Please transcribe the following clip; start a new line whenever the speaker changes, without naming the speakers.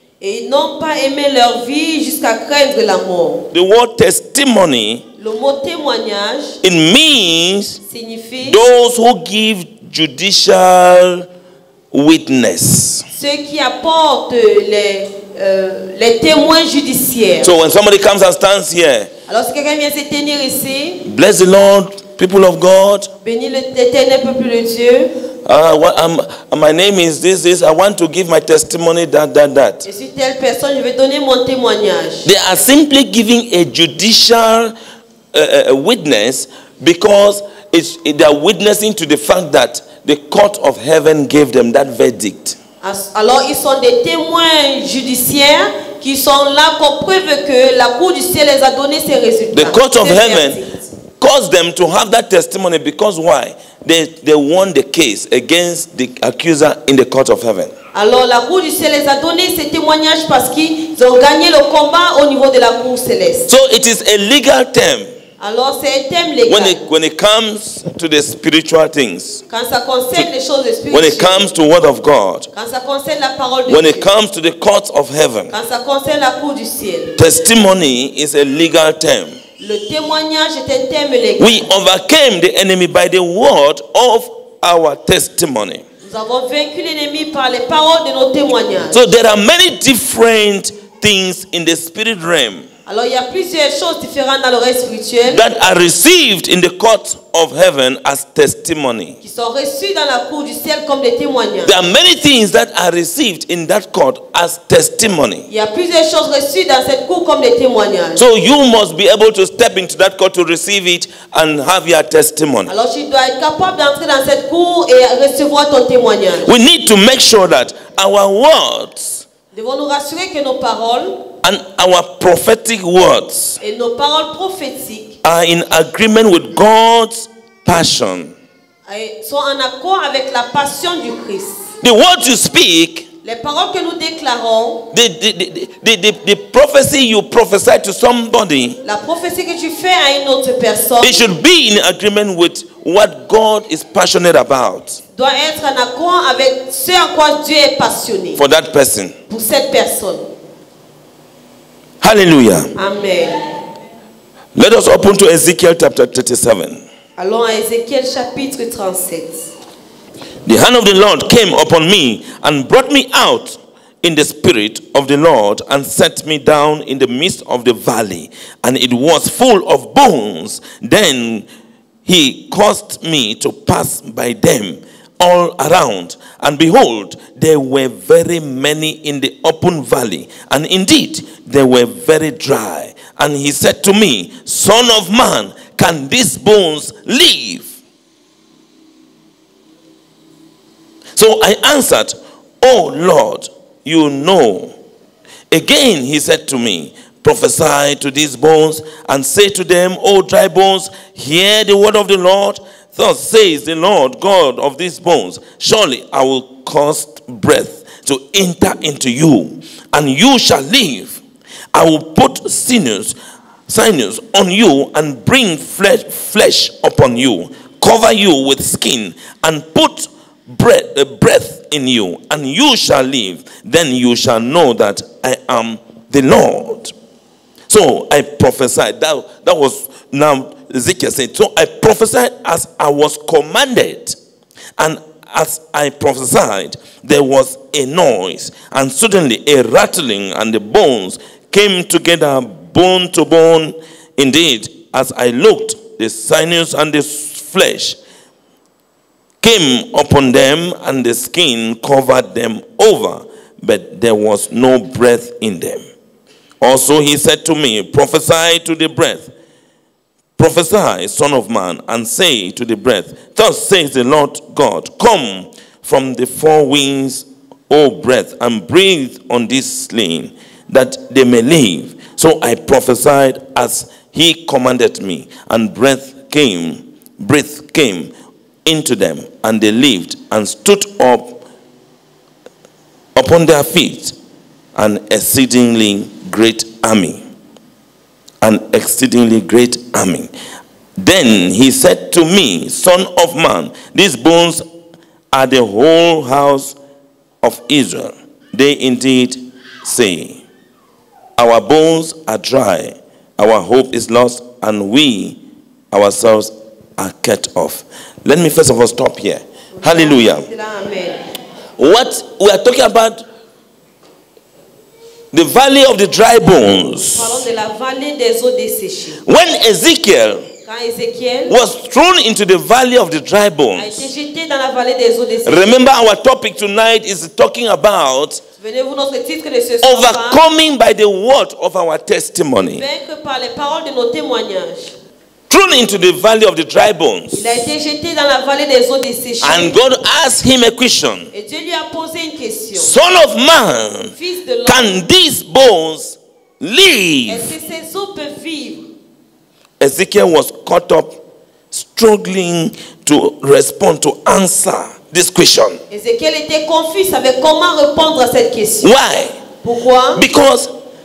Et ils n'ont pas aimé leur vie jusqu'à craindre la mort.
The word testimony,
Le mot témoignage
it means
signifie
those who give judicial witness.
ceux qui apportent les, euh, les témoins judiciaires.
So when somebody comes and stands here,
Alors si quelqu'un vient se tenir ici,
bless the Lord, people of God.
bénis l'éternel peuple de Dieu.
Uh, what, um, my name is this, this. I want to give my testimony, that, that, that.
Je suis telle personne, je vais donner mon témoignage.
They are simply giving a judicial uh, uh, witness because it's, they are witnessing to the fact that the court of heaven gave them that verdict.
Alors ils sont des témoins judiciaires qui sont là comme preuve que la cour du ciel les a donné ces résultats.
The court of heaven caused them to have that testimony because why? They, they won the case against the accuser in the court of heaven.
Alors la cour du ciel les a donné ces témoignages parce qu'ils ont gagné le combat au niveau de la cour céleste.
So it is a legal term
Alors c'est un thème légal.
when it, when it comes to the spiritual things,
Quand ça concerne les choses
when it comes to word of God,
quand ça concerne la parole de
when
Dieu,
it comes to the courts of heaven.
quand ça concerne la cour du ciel,
Testimony is a legal term.
le témoignage est un thème légal.
We overcame the enemy by the word of our testimony.
Nous avons vaincu l'ennemi par les paroles de nos témoignages.
So there are many different things in the spirit realm
Alors il y a plusieurs choses différentes dans le spirituel
that are received in the court of heaven as testimony.
qui sont reçues dans la cour du ciel comme des témoignages.
There are many things that are received in that court as testimony.
Il y a plusieurs choses reçues dans cette cour comme des témoignages.
So you must be able to step into that court to receive it and have your testimony.
Alors tu dois être capable d'entrer dans cette cour et recevoir ton témoignage.
We need to make sure that our words
Devons nous rassurer que nos paroles
and our prophetic words
et nos paroles prophétiques
are in agreement with God's passion.
sont en accord avec la passion du Christ.
The words you speak,
Les paroles que nous déclarons,
the, the, the, the, prophecy you prophesy to somebody,
la prophétie que tu fais à une autre personne
it should be in agreement with what God is passionate about
doit être en accord avec ce en quoi Dieu est passionné
for that person.
pour cette personne.
Hallelujah.
Amen.
Let us open to Ezekiel chapter 37.
Allons à Ézéchiel chapitre 37.
The hand of the Lord came upon me and brought me out in the spirit of the Lord and set me down in the midst of the valley, and it was full of bones. Then he caused me to pass by them all around, and behold, there were very many in the open valley, and indeed they were very dry. And he said to me, Son of man, can these bones live? So I answered, Oh Lord, you know. Again he said to me, Prophesy to these bones and say to them, O dry bones, hear the word of the Lord. Thus says the Lord God of these bones, Surely I will cause breath to enter into you, and you shall live. I will put sinews, sinews on you and bring flesh, flesh upon you, cover you with skin, and put breath, uh, breath in you, and you shall live. Then you shall know that I am the Lord. So I prophesied. That, that was now Ezekiel said. So I prophesied as I was commanded. And as I prophesied, there was a noise, and suddenly a rattling, and the bones came together, bone to bone. Indeed, as I looked, the sinews and the flesh came upon them, and the skin covered them over, but there was no breath in them. Also, he said to me, Prophesy to the breath, Prophesy, Son of Man, and say to the breath, Thus says the Lord God, Come from the four winds, O breath, and breathe on this slain, that they may live. So I prophesied as he commanded me, and breath came, breath came into them, and they lived and stood up upon their feet, an exceedingly great army an exceedingly great army. Then he said to me, Son of man, these bones are the whole house of Israel. They indeed say, Our bones are dry, our hope is lost, and we ourselves are cut off. Let me first of all stop here. Hallelujah. What we are talking about the valley of the dry bones.
Parlons de la vallée des eaux desséchées.
When Ezekiel was thrown into the valley of the dry bones.
été jeté dans la vallée des eaux desséchées.
Remember, our topic tonight is talking about
Souvenez-vous, notre titre de ce soir,
overcoming by the word of our testimony. Thrown into the valley of the dry bones.
Il a été jeté dans la vallée des eaux desséchées.
And God asked him a question
Et Dieu lui a posé une question.
Son of man,
Fils de
can these bones live?
est-ce que ces peuvent vivre
Ezekiel was caught up struggling to respond, to answer this question.
Ézéchiel était confus, savait comment répondre à cette question.
Why?
Pourquoi
Because